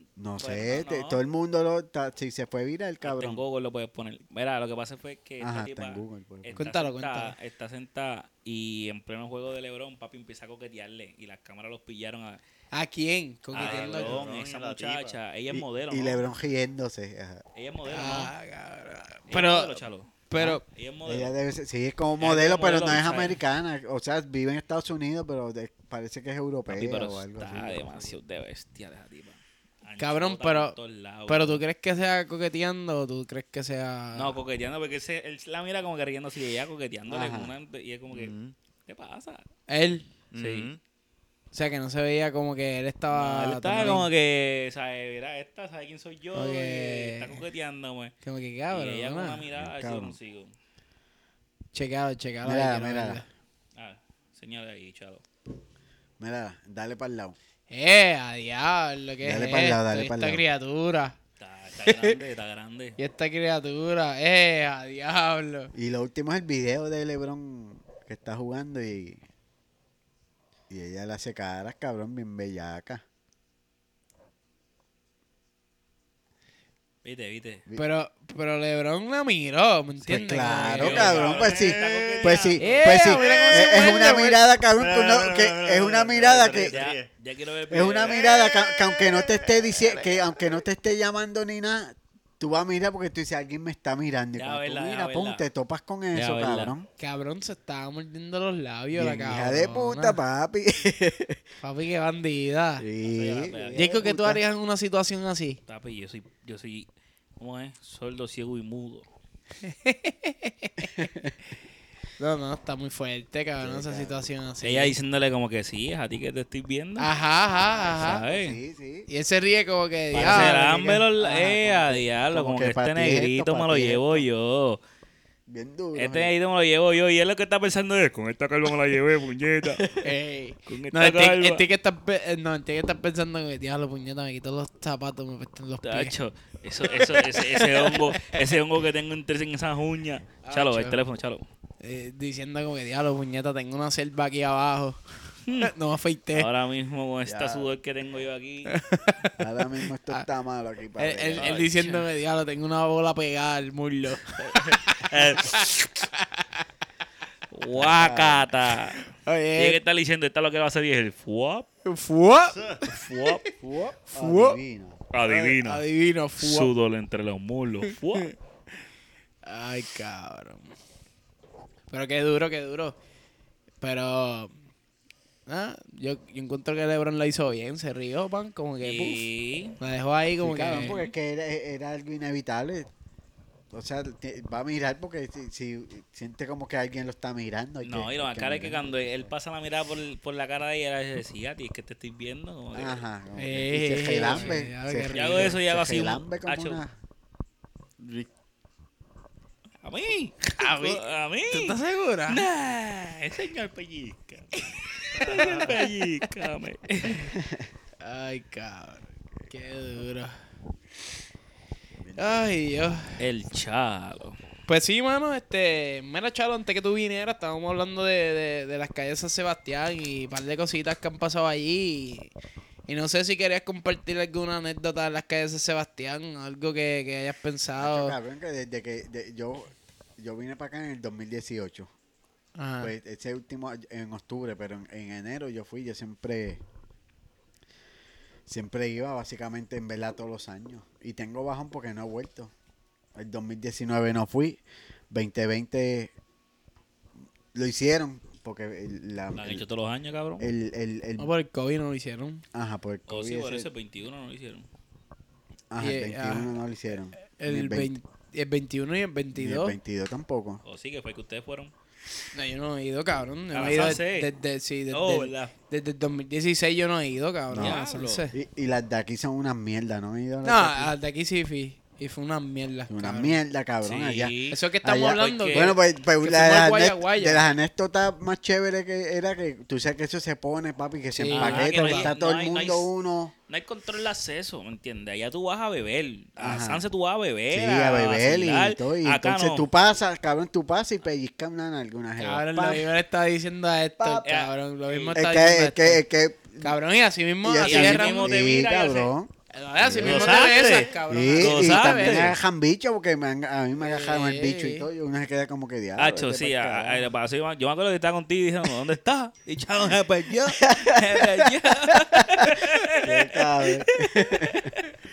no sé, Bueno, te- no. todo el mundo lo ta- si se fue viral, En cabrón. Google lo puedes poner. Mira, lo que pasa fue que Ajá, esta está tipa en Google, por está, favor. Cuéntalo, sentada, cuéntalo. está sentada y en pleno juego de Lebron, papi empieza a coquetearle y las cámaras los pillaron a, ¿A quién? a Coqueteando. Lebron. Lebron, esa la tipa. muchacha. Ella es Y- modelo, y, ¿no? Lebron riéndose. ajá. Ella es modelo, Ah, ¿no? cabrón. Ella es modelo, Pero, chalo. pero, Ella es modelo. Ella debe ser- sí, es como Ella modelo, como pero modelo, no es ¿sabes? americana, o sea, vive en Estados Unidos, pero de- parece que es europea Papi, pero o algo está así. demasiado de bestia de esa tipa. Anchota Cabrón, por pero- todos lados. pero tú crees que sea coqueteando o tú crees que sea. No, coqueteando, porque él, se- él la mira como que riendo así, ella coqueteándole Ajá. con una- y es como que, Ujú. ¿qué pasa? Él. Sí. Ujú. O sea, que no se veía como que él estaba. No, él Ah, estaba también- como que, ¿sabes? Mira, esta, ¿sabe quién soy yo? Ok. eh, Está coqueteándome. como que Ah, y cabrón. ella con una ¿no? mirada, eso lo Cabrón. consigo. Checalo, checalo. ahí, Mírala, quiero mírala. verla. Ah, señala ahí, chalo. Mira, dale para el lado. Eh, a diablo, ¿qué Dale es pa'l lado, esto? dale Y pa'l Esta lado. criatura. Está, está grande, está grande. Y esta criatura. Eh, a diablo. Y lo último es el video de LeBron que está jugando y Y ella le hace caras, cabrón, bien bellaca. Viste, viste. Pero, pero Lebron la miró, ¿me entiendes? Como Pues claro, que- cabrón, pues sí. está complicado. Pues sí, ¡Eh, pues sí. mira cómo se Es, es muerde, una güey! mirada, cabrón, que Mira, uno- mira, que mira, mira, es una mira, mirada que... mira, mira. Ya, ya quiero ver. ¿eh? Es una mirada que, que aunque no te esté diciendo, que aunque no te esté llamando ni nada, tú vas a mirar porque tú dices, alguien me está mirando. Y Ya, cuando tú verdad, ya, miras, pum, verdad. te topas con Ya, eso, verdad. cabrón. Cabrón, se estaba mordiendo los labios la Bien, cabrona. hija de puta, papi. Papi, qué bandida. Sí, no sé, hija de Jacob, ¿qué tú puta. harías en una situación así? Papi, yo soy, yo soy, ¿cómo es? Sordo, ciego y mudo. No, no, está muy fuerte, cabrón, esa situación así. Ella diciéndole como que sí, es a ti que te estoy viendo. Ah, Ajá, ajá, ajá. ¿Sabes? Sí, sí. Y él se ríe como que, Para "Diablo, hacer chica". hambre los- Ajá, eh, Ah, como a diablo, como como que que este para ti esto, negrito me para lo ti llevo yo. Bien duro. Este ¿no? negrito me lo llevo yo. Y él lo que está pensando es, con esta calva me la llevé, puñeta. Ey. Con No, esta el tic- calva. el tic que está pe- eh, no, el tic que está pensando que, diablo, puñeta, me quitó los zapatos, me apestan los pies. Tacho, eso, eso, ese, ese hongo, ese hongo que tengo entre en esas uñas. Chalo, el Tacho. teléfono, chalo. Eh, diciendo como que, diablo, puñeta, tengo una selva aquí abajo. no me afeité. Ah, Ahora mismo con esta Ya. sudor que tengo yo aquí. Ahora mismo Ah. esto está malo aquí, papi. Él, él- él Ay, diciéndome, diablo, tengo una bola pegada al muslo. Eh, Guacata. Y él que Oye, ¡ah! está diciendo, esta lo que va a hacer y es el fuap, fuá, fuap, Fuop, Fuop. adivina. adivina. adivino, ¡ah! fuá. Sudor entre los muslos, fuap. Ay, cabrón. Pero qué duro, qué duro. Pero. ah, yo, yo encuentro que LeBron la hizo bien, se rió, pan, como que. Y... puf, la dejó ahí como Sí, que. cabrón, porque es que era, era algo inevitable. O sea, te- va a mirar porque si, si siente como que alguien lo está mirando. hay No, que- y lo hay más cara es que mirar. cuando él pasa la mirada por, por la cara de ella, ella decía, ti es que te estoy viendo. como que- Ajá. como que- Eh, y se gelambe. eh, ya lo que se rico. Yo hago eso y se hago así un- gelambe como hacho. una- A mí, a mí, a mí. ¿Tú estás segura? Ah. Nah, señor pellizca. Señor pellizcame. Ay, cabrón. Qué duro. Ay, Dios. El chalo. Pues sí, mano, este. Mira, Chalo, antes que tú vinieras, estábamos hablando de, de- de las calles de San Sebastián y un par de cositas que han pasado allí. Y, no sé si querías compartir alguna anécdota de las calles de San Sebastián, algo que, que hayas Hacho, pensado. Ah, cabrón, que desde que de- yo, yo vine para acá en el 2018. Ajá. Pues ese último año- en octubre, pero en, en enero yo fui, yo siempre siempre iba básicamente en verdad todos los años y tengo bajón porque no he vuelto. El 2019 no fui, 2020 lo hicieron porque el, la- Lo han el- hecho todos los años, cabrón. el- el- el- No, por el COVID no lo hicieron. ajá, por el O Oh, sí, COVID por ese- eso el 21 no lo hicieron. ajá, el y- 21 ajá. no lo hicieron. El, ni el 20, 20 el 21 y el ni el 22. 22 tampoco. O sí, que fue que ustedes fueron. No, yo no he ido, cabrón. Yo no A he las ido once. desde, desde- sí, desde- Oh, ¿verdad? desde el 2016 yo no he ido, cabrón. No. a las once. Y, y las de aquí son unas mierdas, ¿no? pues, No, al de aquí sí fui. Y fue una mierda. Una cabrón. mierda, cabrón, Sí. allá. Eso es que estamos Allá, hablando. que- porque- Eh, Bueno, pues, pues que la fuimos a de, las Guaya anec- Guaya. de las anécdotas más chéveres que era que tú sabes que eso se pone, papi, que se Sí. empaqueta, Ah, que no hay- está no todo hay- el no mundo hay- uno. No hay control de acceso, ¿me entiendes? Allá tú vas a beber. A Ajá. Sanse tú vas a beber. Sí, a beber vacilar. y todo. Y Acá entonces no. tú pasas, cabrón, tú pasas y pellizcan una alguna Cabrón, jeva. lo mismo le está diciendo a esto, Pa- cabrón. Lo mismo Es Es está que, diciendo es que, a es esto. que. Cabrón, y así mismo, y así así de mismo Ramón. te sí, mira y hace- cabrón. Así Lo mismo te sabe. besas, cabrón. Sí, Lo y sabe. también me agarran bicho porque me han- a mí me agarraron el bicho Sí. y todo. Y uno se queda como que diablo. Hacho, este sí, pa'l a- carajo. a- le pasó, yo me yo me acuerdo que estaba contigo y dije, "No, ¿dónde está? Y chao, se perdió. Se perdió. Qué cabrón.